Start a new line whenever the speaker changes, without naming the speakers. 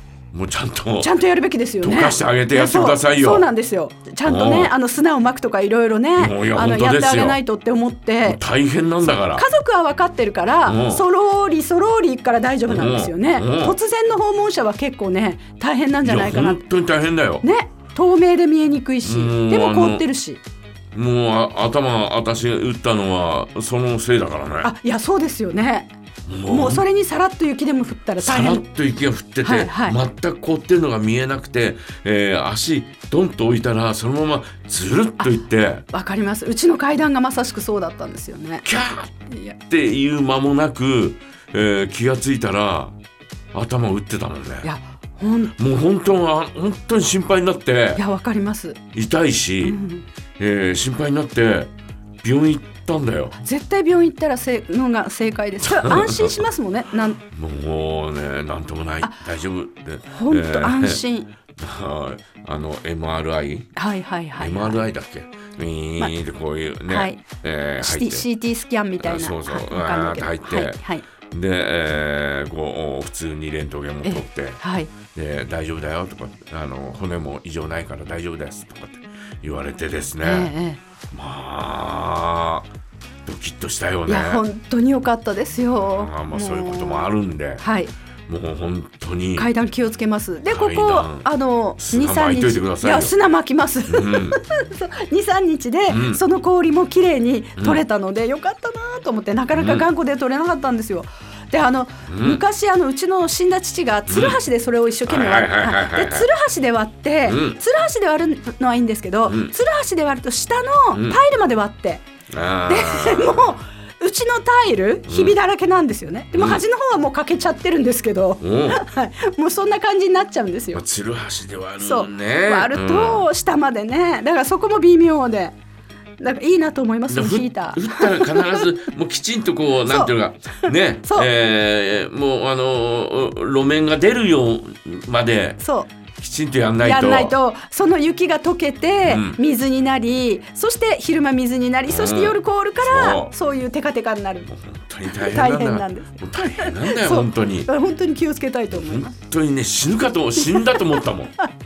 もうちゃんと
ちゃんとやるべきですよね。
溶かしてあげてやってくださいよ
そうそうなんですよ。ちゃんと
うん
ね、あの砂をまくとかいろいろね、
もういや
あの
本当
やっ
ですよ
てあげないとって思って。
大変なんだから
家族は分かってるか
うん
ら、そろりそろり行くから大丈夫なんですよね。
うんうん
突然の訪問者は結構ね、大変なんじゃないかな。
本当に大変だよ、
ね、透明で見えにくいし
うん、
でも凍ってるし。
もうあ頭私打ったのはそのせいだからね
あ、いや、そうですよね。
も
もうそれにさらっと雪でも降ったら
さ
大
らっ
変。
と雪が降ってて、
はいはい
全く凍ってるのが見えなくて、えー足ドンと置いたらそのままずるっといって
わかります。うちの階段がまさしくそうだったんですよね。
キャー
いや、
っていう間もなく、えー気がついたら頭を打ってたもんね
いや、ほん、い
もう本当は本当に心配になって
や、わかります。
痛いし、
うん
えー心配になって病院ったんだよ
絶対病院行ったらせのが正解です。そ れ安心しますもんね。なん
もうねなんともない大丈夫って
本当安
え
心。
ー はいあの MRI
はいはいはい。
MRI だっけウィーンってこういうね、
はい
えー入って
CT, CT スキャンみたいな。
そうそう
はいわかんないけど
わーって入
はい
って
はい
で、えーこう普通にレントゲンも取って
はい。
で大丈夫だよとかあの骨も異常ないから大丈夫ですとかって言われてですね、
ええ
まあドキッとしたよ
ええい
ね
や本当に良かったですよ。
あーまあそういうこともあ
る。
るんで
はい。
もう本当に、
階段気をつけます。でこ
階
こ
段
あの
砂
二三
巻い
日
といてくださいよ
や砂巻きます。
うん、
二三日で、
うん
その氷も綺麗に取れたので、よかったなと思ってなかなか頑固で取れなかったんですよ。であの、
うん
昔あのうちの死んだ父が鶴橋でそれを一生懸命割る、
はいはいはいはいはい
で鶴橋で割って、
うん
鶴橋で割るのはいいんですけど、
うん
鶴橋で割ると下の
うん
タイルまで割って、
あ
で
ー
もううちのタイルひびだらけなんですよね、でも
うん
端の方はもう欠けちゃってるんですけど、
うんま
はい、もうそんな感じになっちゃうんですよ
あ、。鶴橋で割
そ
る
う、
ね
割ると下までね、だからそこも微妙でだからいいなと思います
だ
よ
から
ヒータ
ふ
ー
打ったら必ずもうきちんとこうなんていうのかね
そう
えーもうあのー路面が出るようまで
そう
きちんとやんないと
やんないとその雪が溶けて
うん
水になり、そして昼間水になりそして夜凍るから、
そう
そういうテカテカになる
もう本当に大変なんだ
大変なんです
もう大変なんだよ
そう
本当に
だから本当に気をつけたいと思いま
本
す
当にね死ぬかと死んだと思った もん